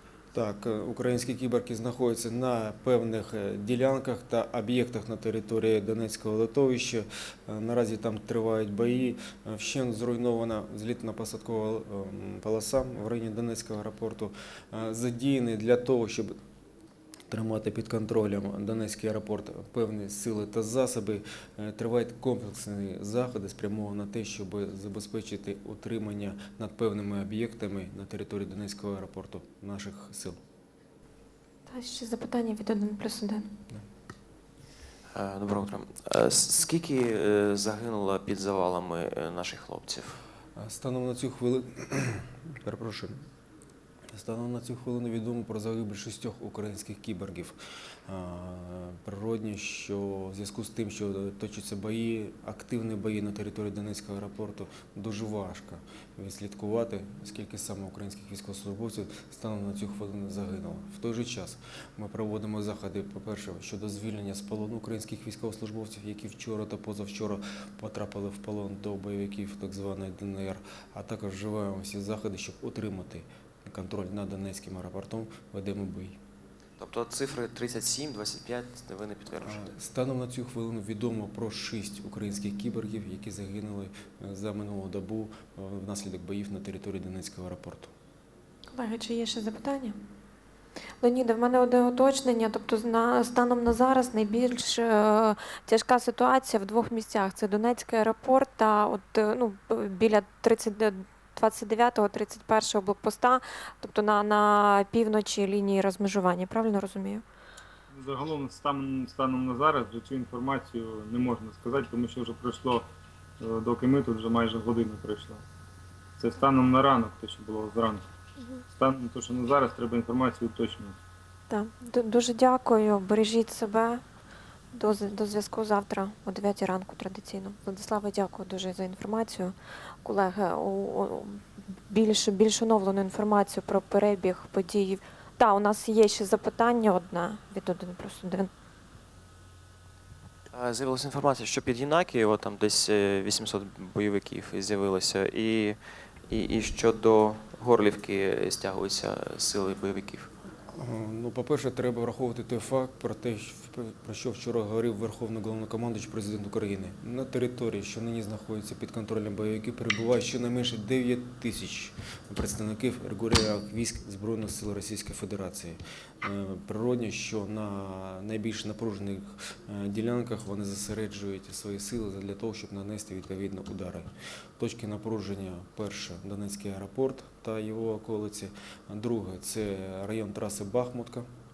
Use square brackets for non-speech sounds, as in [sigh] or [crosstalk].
Так, е, українські кіберки знаходяться на певних е, ділянках та об'єктах на території Донецького литовища. Е, Наразі там тривають бої. Вщен зруйнована злітно-посадкова полоса в районі Донецького аеропорту. Задіяний для того, щоб тримати під контролем Донецький аеропорт певні сили та засоби. Е, Тривають комплексні заходи, спрямовані на те, щоб забезпечити утримання над певними об'єктами на території Донецького аеропорту наших сил. Та ще запитання від 1 плюс 1. Е, Доброго утра. Е, Скільки загинуло під завалами наших хлопців? Станом на цю хвилину, [clears throat] перепрошую. Станом на цю хвилину відомо про загибель шістьох українських кіборгів. Природні, що в зв'язку з тим, що точаться бої, активні бої на території Донецького аеропорту, дуже важко відслідкувати, скільки саме українських військовослужбовців станом на цю хвилину загинуло. В той же час ми проводимо заходи, по-перше, щодо звільнення з полону українських військовослужбовців, які вчора та позавчора потрапили в полон до бойовиків так званої ДНР, а також вживаємо всі заходи, щоб отримати контроль над Донецьким аеропортом, ведемо бій. Тобто цифри 37, 25 ви не підтверджуєте? Станом на цю хвилину відомо про шість українських кіборгів, які загинули е, за минулу добу е, внаслідок боїв на території Донецького аеропорту. Колеги, чи є ще запитання? Леоніда, в мене одне уточнення. Тобто, на, станом на зараз найбільш е, тяжка ситуація в двох місцях: це Донецький аеропорт та от, е, ну, біля 30, 29-го, 31-го блокпоста, тобто на, на півночі лінії розмежування. Правильно розумію? Загалом станом, станом на зараз цю інформацію не можна сказати, тому що вже пройшло, е, доки ми тут вже майже година пройшла. Це станом на ранок, те, що було зранку. Станом на те, що на зараз треба інформацію уточнювати. Так, дуже дякую. Бережіть себе. До, до зв'язку завтра о 9 ранку традиційно. Владислава, дякую дуже за інформацію. Колеги, у, у, більш, більш оновлену інформацію про перебіг подій. Так, у нас є ще запитання одне від 1 плюс 1. Е, З'явилася інформація, що під Єнакієво там десь е, 800 бойовиків з'явилося, і, і, і що до Горлівки стягуються сили бойовиків. Е, Ну, по-перше, треба враховувати той факт про те, про що вчора говорив Верховний Головнокомандуючий президент України. На території, що нині знаходиться під контролем бойовиків, перебуває щонайменше 9 тисяч представників регулярних військ Збройних сил Російської Федерації. Е, Природно, що на найбільш напружених е, ділянках вони зосереджують свої сили для того, щоб нанести відповідно удари. Точки напруження перше Донецький аеропорт та його околиці. Друге це район траси Бахмутка.